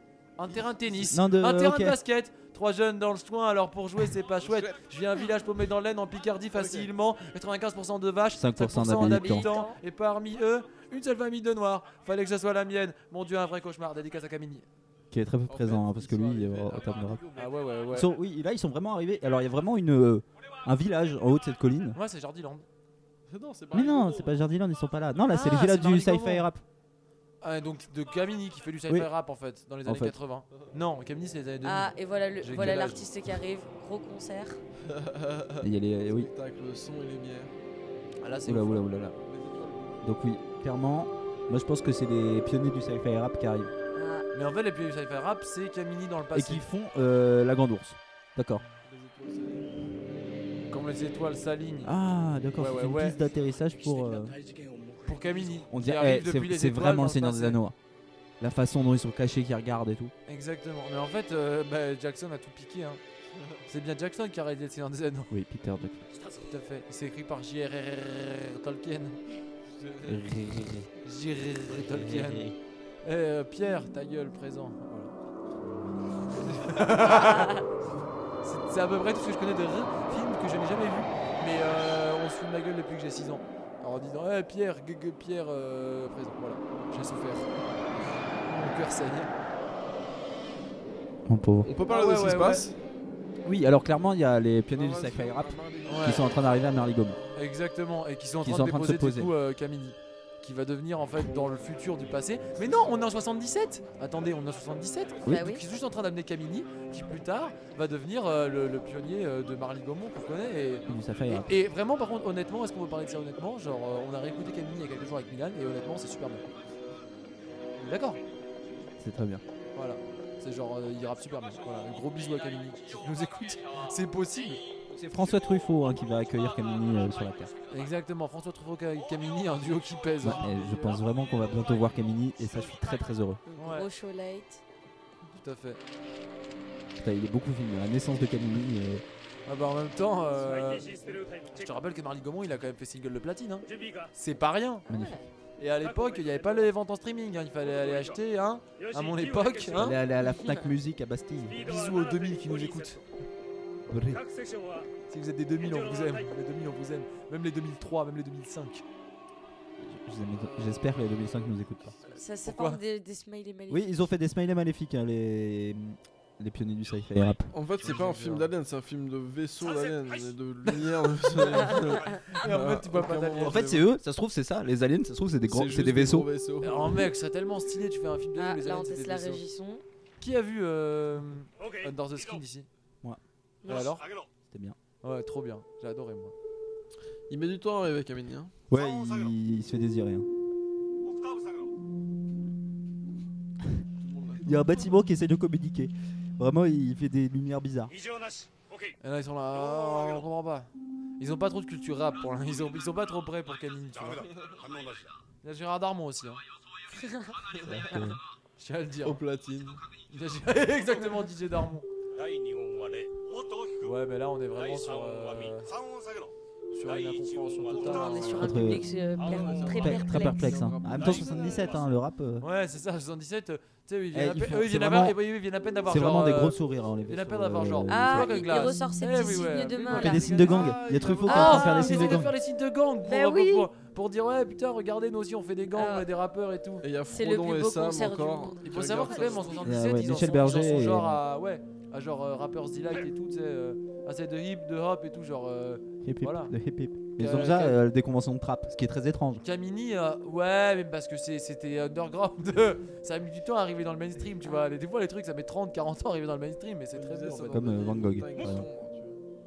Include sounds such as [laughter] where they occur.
Un terrain de tennis, Non, de- un terrain ok. de basket. Trois jeunes dans le coin, alors pour jouer c'est pas chouette. Je viens un village paumé dans l'Aisne en Picardie facilement. 95% de vaches, 5% 5% d'habitants. d'habitants. Et parmi eux, une seule famille de noirs. Fallait que ce soit la mienne. Mon dieu, un vrai cauchemar. Dédicace à Camini. Qui est très peu En fait, présent hein, parce que ils sont lui, arrivés euh, en à- termes de rap. Ah ouais, ouais, ouais. Ils sont- oui, là ils sont vraiment arrivés. Alors il y a vraiment une, euh, un village en haut de cette colline. Ouais, c'est Jardiland. Non, c'est pas Mais les non, Frodon. c'est pas Jardiland, ils sont pas là. Non, là c'est Ah, les villages c'est du Barney sci-fi Gobo. rap. Ah, donc de Kamini qui fait du sci Oui. rap en fait dans les En années fait. 80. Non, Kamini c'est les Mmh. années 2000. Ah et voilà le J'ai voilà quel âge l'artiste qui arrive, gros concert. [laughs] Il y a les, euh, oui. Spectacle, le son et lumière. Ah, là c'est Oula, ouf, oula, hein. oula, oula. Donc oui, clairement, moi je pense que c'est les pionniers du sci-fi rap qui arrivent Ah, Mais en fait, les pionniers du sci-fi rap Bah, c'est Kamini dans le et passé. qui font euh, la grande ours. D'accord. Comme les étoiles s'alignent Ah, d'accord, Ouais, c'est ouais, une ouais. piste d'atterrissage pour. euh, pour Kamini. On qui dirait, arrive eh, c'est- depuis les c'est étoiles vraiment dans le Seigneur passé. des Anneaux. hein. la façon dont ils sont cachés, qu'ils regardent et tout. Exactement. Mais en fait, euh, bah, Jackson a tout piqué. Hein. [laughs] C'est bien Jackson qui a réalisé le Seigneur des Anneaux. Oui, Peter Jackson. Tout à fait. C'est écrit par J.R.R. Tolkien. J.R.R. Tolkien. Euh, Pierre, ta gueule, présent. Voilà. [laughs] C'est- C'est à peu près tout ce que je connais de r- films que je n'ai jamais vu. Mais euh, on se fout de ma gueule depuis que j'ai 6 ans. Alors, en disant, eh, Pierre, gue- gue- Pierre, euh, présent. Voilà, j'ai souffert. Mon cœur saignait. Mon pauvre. On peut parler Ah ouais, de ce qui ouais, se ouais. passe Oui, alors clairement, il y a les pionniers Ah, du sacré rap qui sont en train d'arriver à Merligom. Exactement, et qui sont en Qui train sont de en train de déposer se poser. du coup euh, Kamini, qui va devenir en fait dans le futur du passé. Mais non, on est en 77 Attendez, on est en 77 Bah Oui. Donc, Ils sont juste en train d'amener Kamini, qui plus tard va devenir euh, le, le pionnier euh, de Marley Gaumont qu'on connaît. Et, Du sacré rap. et vraiment, par contre, honnêtement, est-ce qu'on peut parler de ça honnêtement Genre, euh, on a réécouté Kamini il y a quelques jours avec Milan, et honnêtement, c'est super bien. D'accord C'est très bien. Voilà. C'est genre, euh, il rappe super bien. Voilà, un gros bisou à Kamini. Si tu nous écoutes, c'est possible. C'est François Truffaut hein, qui va accueillir Camini euh, sur la Terre. Exactement, François Truffaut et Camini, un duo qui pèse. Ouais, et je pense vraiment qu'on va bientôt voir Camini et ça, je suis très très heureux. Gros show light. Tout à fait. Putain, il est beaucoup filmé. La naissance de Camini. euh, Ah bah en même temps, euh, je te rappelle que Marly Gaumont il a quand même fait single de platine. hein. C'est pas rien. Magnifique. Ah, Et à l'époque, il n'y avait pas les ventes en streaming, hein. il fallait aller acheter. Hein. À mon époque, hein. Elle est allée à la Fnac Musique à Bastille. bisous aux 2000 qui nous écoutent. Oui. Si vous êtes des 2000, on vous aime. Les 2000, on vous aime. Même les 2003, même les 2005. Je vous aime- J'espère que les 2005 nous écoutent pas. Ça, ça Pourquoi forme des, des smileys maléfiques. Oui, ils ont fait des smileys maléfiques, hein, les... les pionniers du sci-fi rap. En fait, c'est pas un film d'alien, c'est un film de vaisseau d'alien, de lumière. De... [laughs] Et en fait, tu vois pas d'alien. En fait, c'est eux, ça se trouve, c'est ça. Les aliens, ça se trouve, c'est des, grands... c'est des vaisseaux. Alors Oh, mec, c'est tellement stylé, tu fais un film de Ah, les là, aliens, on c'est teste des la vaisseaux. régisson. Qui a vu euh, Under the Skin ici Moi. Et alors C'était bien. Ouais, trop bien. J'ai adoré moi. Il met du temps à arriver, Camille. hein. Ouais, il, il se fait désirer. hein. Il y a un bâtiment qui essaie de communiquer. Vraiment, il fait des lumières bizarres. Et là, ils sont là, Ah, on comprend pas. Ils ont pas trop de culture rap pour l'in- ils, ont, ils sont pas trop prêts pour Camille, tu vois. Il y a Gérard Darmon aussi, hein. Je tiens à le dire. Au platine. Il y a Gé- [laughs] Exactement, DJ Darmon. Ouais, mais là, on est vraiment sur. euh, sur une incompréhension totale. on est sur un Entre- public euh, Ah, per- très perplexe. Très perplexe. hein. En même temps, 77, hein, le rap. euh, Ouais, c'est ça, 77. euh, Tu sais, ils Eh, viennent à ils peine- font- eux, ils c'est viennent à vraiment- peine- oui, ils viennent à peine d'avoir c'est genre. vraiment des euh, gros sourires. Hein, les ils viennent à vaisseaux, peine d'avoir euh, genre. Ah, les Ah, vaisseaux. il, il ressort Eh ses petits signes de main Il fait là. des signes de gang. Il y a Truffaut Ah, qui est en train de faire des signes de ils vont faire gang. les signes de gang pour, Ben pour- oui. pour- pour dire ouais putain regardez nous aussi on fait des gangs Ah. on est des rappeurs et tout. Et il y a C'est le Frodon plus et beau Sam concert du encore. monde. Il faut savoir que même en 77 Ah ouais, ils, en sont, Michel ils en sont Berger et- genre à ouais à genre euh, rappeurs Delight et tout tu sais euh, à cette de hip de hop et tout genre euh, Hip hip, Voilà. de hip hip. Mais Euh, ils ont déjà quel- euh, des conventions de trap, ce qui est très étrange. Camini euh, ouais mais parce que c'est- c'était underground [laughs] ça a mis du temps à arriver dans le mainstream tu vois Les- des fois les trucs ça met 30 40 ans à arriver dans le mainstream mais c'est très dur en fait. Comme, euh, Van Gogh, par exemple.